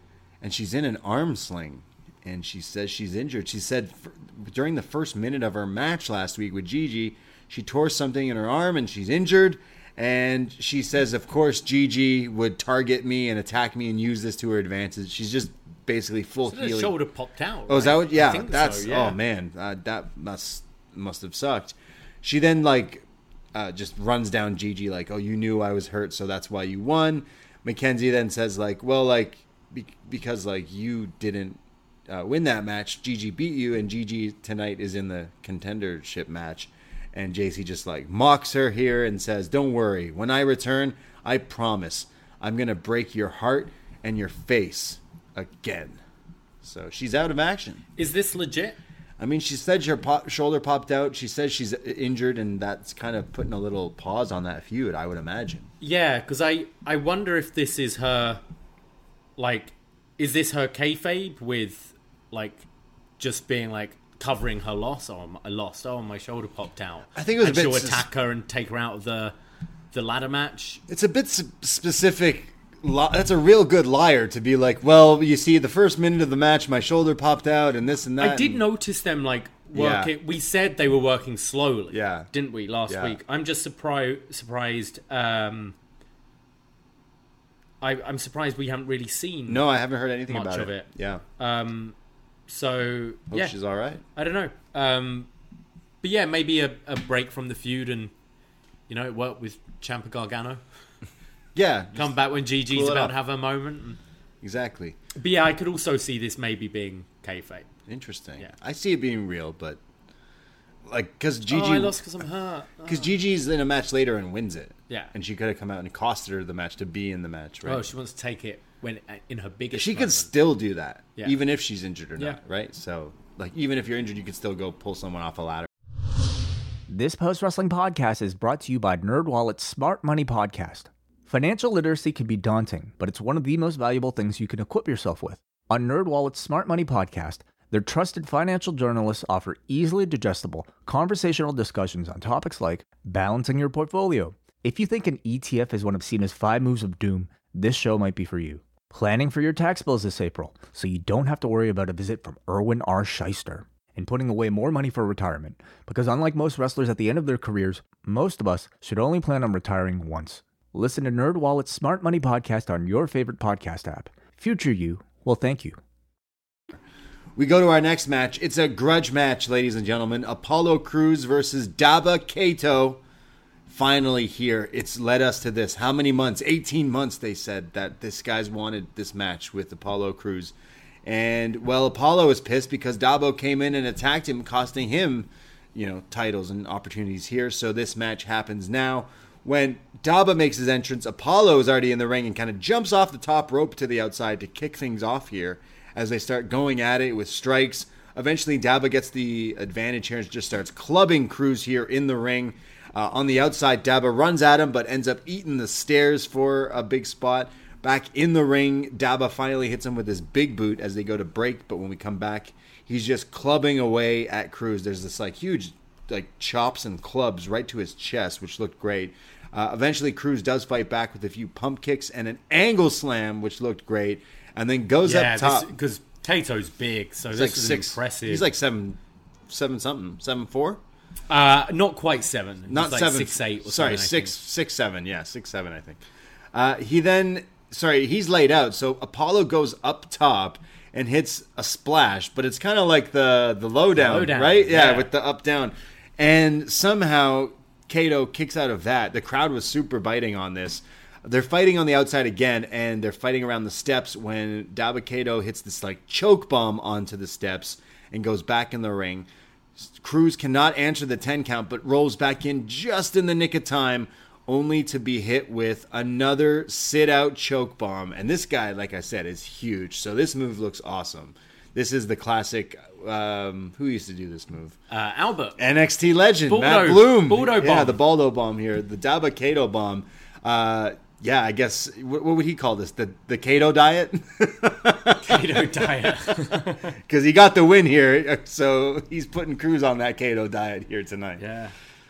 and she's in an arm sling. And she says she's injured. She said f during the first minute of her match last week with Gigi, she tore something in her arm and she's injured. And she says, of course, Gigi would target me and attack me and use this to her advantage. She's just basically full So the healing. shoulder popped out. Oh, is that what? Yeah, think so, that's. yeah. Oh man, uh, that must must have sucked. She then like uh, just runs down Gigi like, "Oh, you knew I was hurt, so that's why you won." McKenzie then says like, "Well, like be- because like you didn't uh, win that match, Gigi beat you, and Gigi tonight is in the contendership match." And Jacy just like mocks her here and says, "Don't worry, when I return, I promise I'm gonna break your heart and your face again." So she's out of action. Is this legit? I mean, she said her pop, shoulder popped out. She says she's injured, and that's kind of putting a little pause on that feud, I would imagine. Yeah, because I I wonder if this is her, like, is this her kayfabe with like just being like covering her loss? Oh, I lost. Oh, my shoulder popped out. I think it was a and bit she'll sus- attack her and take her out of the the ladder match. It's a bit specific. That's a real good liar to be like, well, you see, the first minute of the match, my shoulder popped out, and this and that. I did and- notice them like Yeah. working. We said they were working slowly. Yeah. didn't we last Yeah. week? I'm just surprised. Surprised. Um, I, I'm surprised we haven't really seen. No, I haven't heard anything Much about of it. it. Yeah. Um, So Hope yeah, she's all right. I don't know. Um, but yeah, maybe a, a break from the feud and you know it worked with Ciampa Gargano. Yeah, Come back when Gigi's about to have a moment. And, exactly. but yeah, I could also see this maybe being kayfabe. Interesting. Yeah. I see it being real, but like because oh, I Gigi, lost because I'm hurt. because Gigi's in a match later and wins it. Yeah. and she could have come out and costed her the match to be in the match, right? Oh, she wants to take it when uh, in her biggest. she could moment. still do that, Yeah. even if she's injured or Yeah. not, right? So, like, even if you're injured, you can still go pull someone off a ladder. This post wrestling podcast is brought to you by NerdWallet's Smart Money Podcast. Financial literacy can be daunting, but it's one of the most valuable things you can equip yourself with. On NerdWallet's Smart Money Podcast, their trusted financial journalists offer easily digestible, conversational discussions on topics like balancing your portfolio. If you think an ETF is one of Cena's five moves of doom, this show might be for you. Planning for your tax bills this April, so you don't have to worry about a visit from Irwin R. Schyster and putting away more money for retirement. Because unlike most wrestlers at the end of their careers, most of us should only plan on retiring once. Listen to NerdWallet's Smart Money Podcast on your favorite podcast app. Future you will thank you. We go to our next match. It's a grudge match, ladies and gentlemen. Apollo Crews versus Dabba Kato. Finally, here. It's led us to this. How many months? 18 months, they said, that this guy's wanted this match with Apollo Crews. And, well, Apollo is pissed because Dabba came in and attacked him, costing him, you know, titles and opportunities here. So this match happens now. When Dabba makes his entrance, Apollo is already in the ring and kind of jumps off the top rope to the outside to kick things off here as they start going at it with strikes. Eventually, Dabba gets the advantage here and just starts clubbing Crews here in the ring. Uh, on the outside, Dabba runs at him but ends up eating the stairs for a big spot. Back in the ring, Dabba finally hits him with his big boot as they go to break. But when we come back, he's just clubbing away at Crews. There's this like huge like chops and clubs right to his chest, which looked great. Uh, eventually, Crews does fight back with a few pump kicks and an angle slam, which looked great, and then goes Yeah, up top. because Kato's big, so He's this like is six. impressive. He's like seven, seven something, seven four. Uh, not quite seven, Not like seven. six eight. Or sorry, I six, seven. Yeah, six, seven. I think. Uh, he then, sorry, he's laid out. So Apollo goes up top and hits a splash, but it's kind of like the the lowdown, Lowdown, right? Yeah, yeah. with the up down, and somehow Kato kicks out of that. The crowd was super biting on this. They're fighting on the outside again, and they're fighting around the steps when Dabba Kato hits this like choke bomb onto the steps and goes back in the ring. Crews cannot answer the 10 count, but rolls back in just in the nick of time, only to be hit with another sit out choke bomb. And this guy, like I said, is huge. So this move looks awesome. This is the classic. Um, who used to do this move? Uh, Albert. NXT legend Baldo- Matt Bloom. Baldo yeah, the Baldo bomb here, the Daba Kato bomb. Uh, yeah, I guess what, what would he call this? The the Kato diet? Kato diet. Because he got the win here, so he's putting Crews on that Kato diet here tonight. yeah.